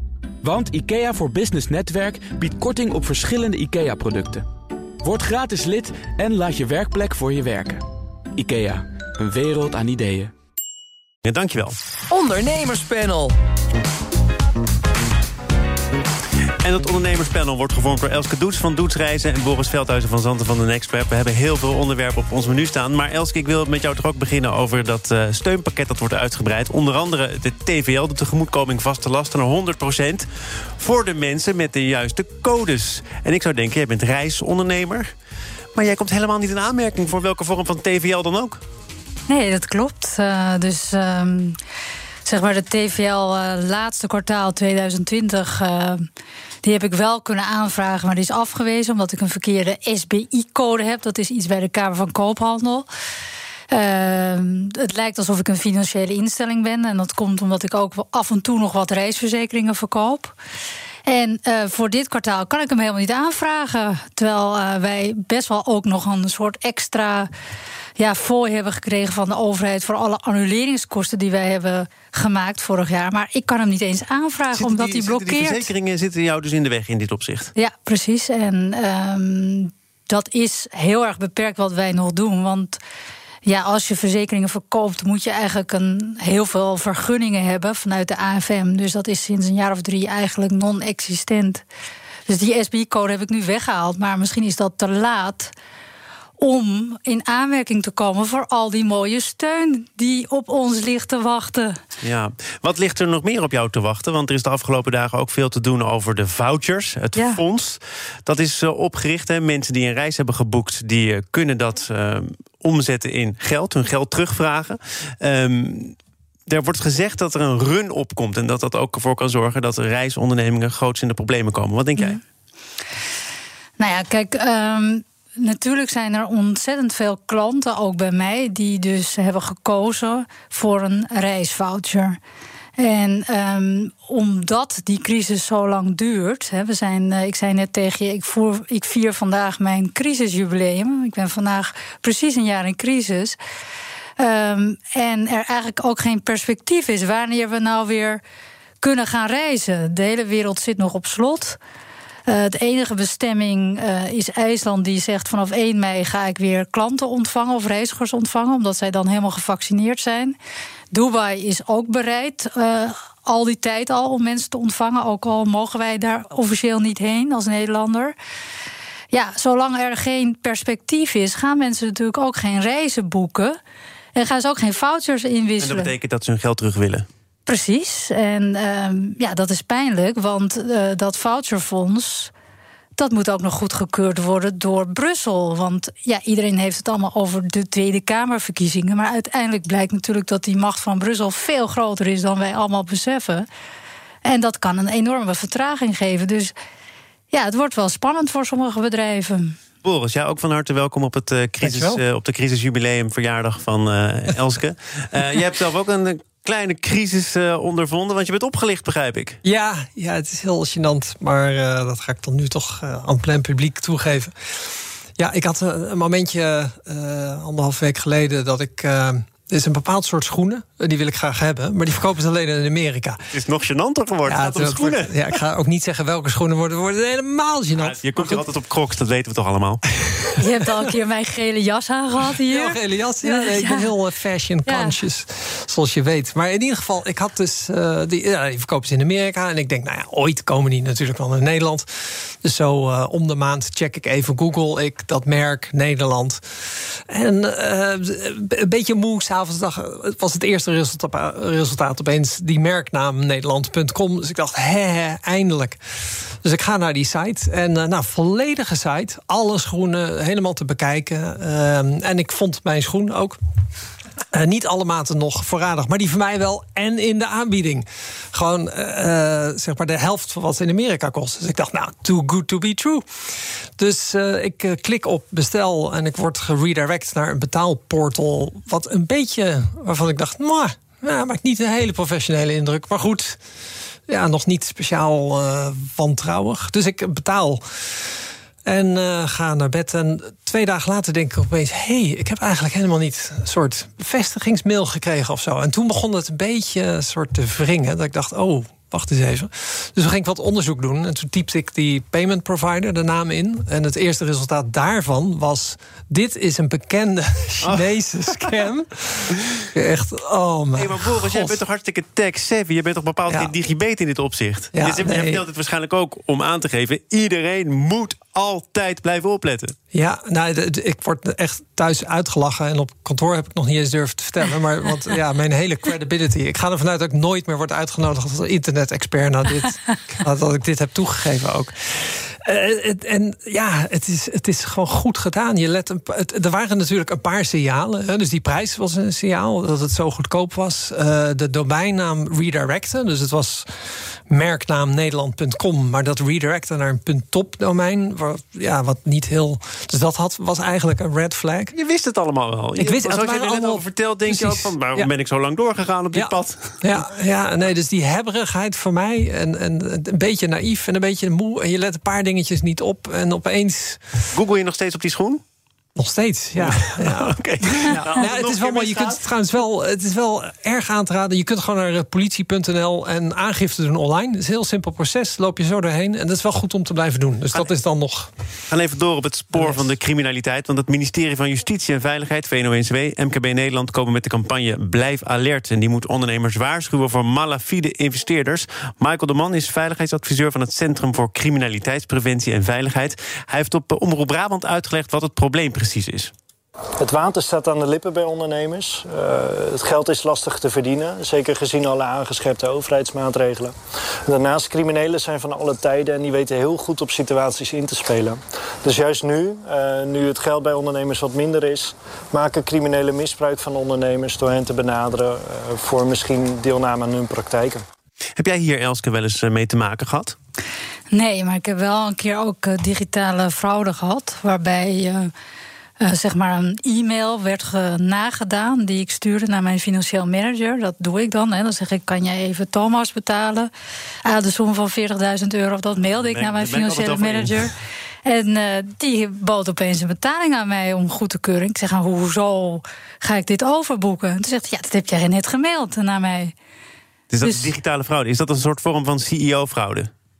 Want IKEA voor Business Netwerk biedt korting op verschillende IKEA-producten. Word gratis lid en laat je werkplek voor je werken. IKEA, een wereld aan ideeën. Ja, dankjewel. Ondernemerspanel. En het ondernemerspanel wordt gevormd door Elske Doets van Doets Reizen... en Boris Veldhuizen van Zanten van de Nextweb. We hebben heel veel onderwerpen op ons menu staan. Maar Elske, ik wil met jou toch ook beginnen over dat uh, steunpakket... dat wordt uitgebreid. Onder andere de TVL, de tegemoetkoming vaste lasten... naar 100% voor de mensen met de juiste codes. En ik zou denken, jij bent reisondernemer... maar jij komt helemaal niet in aanmerking... voor welke vorm van TVL dan ook. Nee, dat klopt. Uh, dus... Um zeg maar de TVL uh, laatste kwartaal 2020. Uh, die heb ik wel kunnen aanvragen, maar die is afgewezen omdat ik een verkeerde SBI-code heb. Dat is iets bij de Kamer van Koophandel. Uh, het lijkt alsof ik een financiële instelling ben. En dat komt omdat ik ook af en toe nog wat reisverzekeringen verkoop. En uh, voor dit kwartaal kan ik hem helemaal niet aanvragen. Terwijl wij best wel ook nog een soort extra ja, fooi hebben gekregen van de overheid voor alle annuleringskosten die wij hebben gemaakt vorig jaar. Maar ik kan hem niet eens aanvragen zitten omdat die, hij blokkeert. Die verzekeringen zitten jou dus in de weg in dit opzicht. Ja, precies. En um, dat is heel erg beperkt wat wij nog doen. Want ja, als je verzekeringen verkoopt, moet je eigenlijk een, heel veel vergunningen hebben vanuit de AFM. Dus dat is sinds een jaar of drie eigenlijk non-existent. Dus die SBI-code heb ik nu weggehaald. Maar misschien is dat te laat om in aanmerking te komen voor al die mooie steun die op ons ligt te wachten. Ja, wat ligt er nog meer op jou te wachten? Want er is de afgelopen dagen ook veel te doen over de vouchers, het ja. fonds. Dat is uh, opgericht. Hè. Mensen die een reis hebben geboekt, die uh, kunnen dat uh, omzetten in geld, hun geld terugvragen. Um, er wordt gezegd dat er een run opkomt en dat dat ook ervoor kan zorgen dat reisondernemingen groots in de problemen komen. Wat denk jij? Nou ja, kijk. Um Natuurlijk zijn er ontzettend veel klanten, ook bij mij, die dus hebben gekozen voor een reisvoucher. En um, omdat die crisis zo lang duurt, hè, we zijn, uh, ik zei net tegen je, ik, voer, ik vier vandaag mijn crisisjubileum. Ik ben vandaag precies een jaar in crisis. Um, en er eigenlijk ook geen perspectief is wanneer we nou weer kunnen gaan reizen. De hele wereld zit nog op slot. Uh, de enige bestemming uh, is IJsland, die zegt vanaf 1 mei ga ik weer klanten ontvangen of reizigers ontvangen, omdat zij dan helemaal gevaccineerd zijn. Dubai is ook bereid. Uh, al die tijd al om mensen te ontvangen. Ook al mogen wij daar officieel niet heen als Nederlander. Ja, zolang er geen perspectief is, gaan mensen natuurlijk ook geen reizen boeken. En gaan ze ook geen vouchers inwisselen. En dat betekent dat ze hun geld terug willen. Precies. En um, ja, dat is pijnlijk, want uh, dat voucherfonds. Dat moet ook nog goedgekeurd worden door Brussel. Want ja, iedereen heeft het allemaal over de Tweede Kamerverkiezingen. Maar uiteindelijk blijkt natuurlijk dat die macht van Brussel veel groter is dan wij allemaal beseffen. En dat kan een enorme vertraging geven. Dus ja, het wordt wel spannend voor sommige bedrijven. Boris, ja, ook van harte welkom op, het, uh, crisis, uh, op de crisisjubileum verjaardag van uh, Elske. jij hebt zelf ook een kleine crisis uh, ondervonden? Want je bent opgelicht, begrijp ik. Ja, ja het is heel gênant. Maar uh, dat ga ik dan nu toch uh, aan plein publiek toegeven. Ja, ik had een, een momentje anderhalf week geleden dat ik er is een bepaald soort schoenen. Die wil ik graag hebben. Maar die verkopen ze alleen in Amerika. Het is nog gênanter geworden. Ja, het schoenen. ja, ik ga ook niet zeggen welke schoenen worden. worden helemaal gênant. Ja, je komt hier altijd op crocs, dat weten we toch allemaal. Je hebt al een keer mijn gele jas aangehad hier. Ja, gele jas. Ja, nee, ik ben heel fashion conscious. Zoals je weet. Maar in ieder geval, ik had dus... Uh, die, ja, die verkopen ze in Amerika. En ik denk, nou ja, ooit komen die natuurlijk wel naar Nederland. Dus zo uh, om de maand check ik even Google. Ik dat merk, Nederland. En uh, een beetje moe, het was het eerste resultaat, resultaat opeens die merknaam Nederland.com. Dus ik dacht, hè, eindelijk. Dus ik ga naar die site. En uh, nou, volledige site. Alle schoenen helemaal te bekijken. Uh, en ik vond mijn schoen ook. Uh, niet alle maten nog voorradig, maar die voor mij wel. En in de aanbieding. Gewoon uh, zeg maar de helft van wat ze in Amerika kost. Dus ik dacht, nou, too good to be true. Dus ik klik op bestel en ik word geredirect naar een betaalportal. Wat een beetje waarvan ik dacht, maar, nou, maakt niet een hele professionele indruk. Maar goed, ja, nog niet speciaal wantrouwig. Dus ik betaal. En uh, ga naar bed. En twee dagen later denk ik opeens: hé, hey, ik heb eigenlijk helemaal niet een soort bevestigingsmail gekregen of zo. En toen begon het een beetje een soort te wringen. Dat ik dacht: oh, wacht eens even. Dus we ging wat onderzoek doen. En toen typte ik die payment provider, de naam in. En het eerste resultaat daarvan was... dit is een bekende Chinese oh. scam. Echt, oh mijn hey, maar Boris, jij bent toch hartstikke tech-savvy? Je bent toch bepaald geen digibet in dit opzicht? Ja, dus je nee. het waarschijnlijk ook om aan te geven... iedereen moet altijd blijven opletten. Ja, nou, ik word echt thuis uitgelachen. En op kantoor heb ik nog niet eens durven te vertellen. Maar want, ja, mijn hele credibility. Ik ga ervan uit dat ik nooit meer word uitgenodigd als internet-expert. Na dit, dat ik dit heb toegegeven ook. Uh, en ja, het is, het is gewoon goed gedaan. Je let een, het, er waren natuurlijk een paar signalen. Hè, dus die prijs was een signaal dat het zo goedkoop was. Uh, de domeinnaam redirecten. Dus het was merknaam Nederland.com. Maar dat redirecten naar een .top domein. Wat, ja, wat niet heel. Dus dat had, was eigenlijk een red flag. Je wist het allemaal wel. Ik wist het. Als je net over verteld, denk je ook van waarom ben ik zo lang doorgegaan op dit pad? Ja, ja, nee, dus die hebberigheid voor mij. En, en een beetje naïef en een beetje moe. En je let een paar dingetjes niet op. En opeens. Google je nog steeds op die schoen? Nog steeds, ja. ja. Oké. Ja. Nou, het is wel mooi. Je kunt trouwens wel, het is wel erg aan te raden. Je kunt gewoon naar politie.nl en aangifte doen online. Het is een heel simpel proces. Loop je zo doorheen. En dat is wel goed om te blijven doen. Dus dat is dan nog. Gaan even door op het spoor van de criminaliteit. Want het ministerie van Justitie en Veiligheid, VNO-NCW, MKB Nederland, komen met de campagne Blijf alert. En die moet ondernemers waarschuwen voor malafide investeerders. Michael de Man is veiligheidsadviseur van het Centrum voor Criminaliteitspreventie en Veiligheid. Hij heeft op Omroep Brabant uitgelegd wat het probleem is precies is? Het water staat aan de lippen bij ondernemers. Uh, het geld is lastig te verdienen, zeker gezien alle aangescherpte overheidsmaatregelen. Daarnaast, criminelen zijn van alle tijden en die weten heel goed op situaties in te spelen. Dus juist nu, uh, nu het geld bij ondernemers wat minder is, maken criminelen misbruik van ondernemers door hen te benaderen uh, voor misschien deelname aan hun praktijken. Heb jij hier, Elske, wel eens mee te maken gehad? Nee, maar ik heb wel een keer ook digitale fraude gehad, waarbij uh, zeg maar een e-mail werd nagedaan die ik stuurde naar mijn financieel manager. Dat doe ik dan. Hè. Dan zeg ik, kan jij even Thomas betalen? Uh, de som van 40.000 euro. Dat mailde ik naar mijn financiële manager. En uh, die bood opeens een betaling aan mij om goed te keuren. Ik zeg, nou, hoezo ga ik dit overboeken? En toen zegt ja, dat heb jij net gemaild naar mij. Dus dat is dus- digitale fraude. Is dat een soort vorm van CEO-fraude?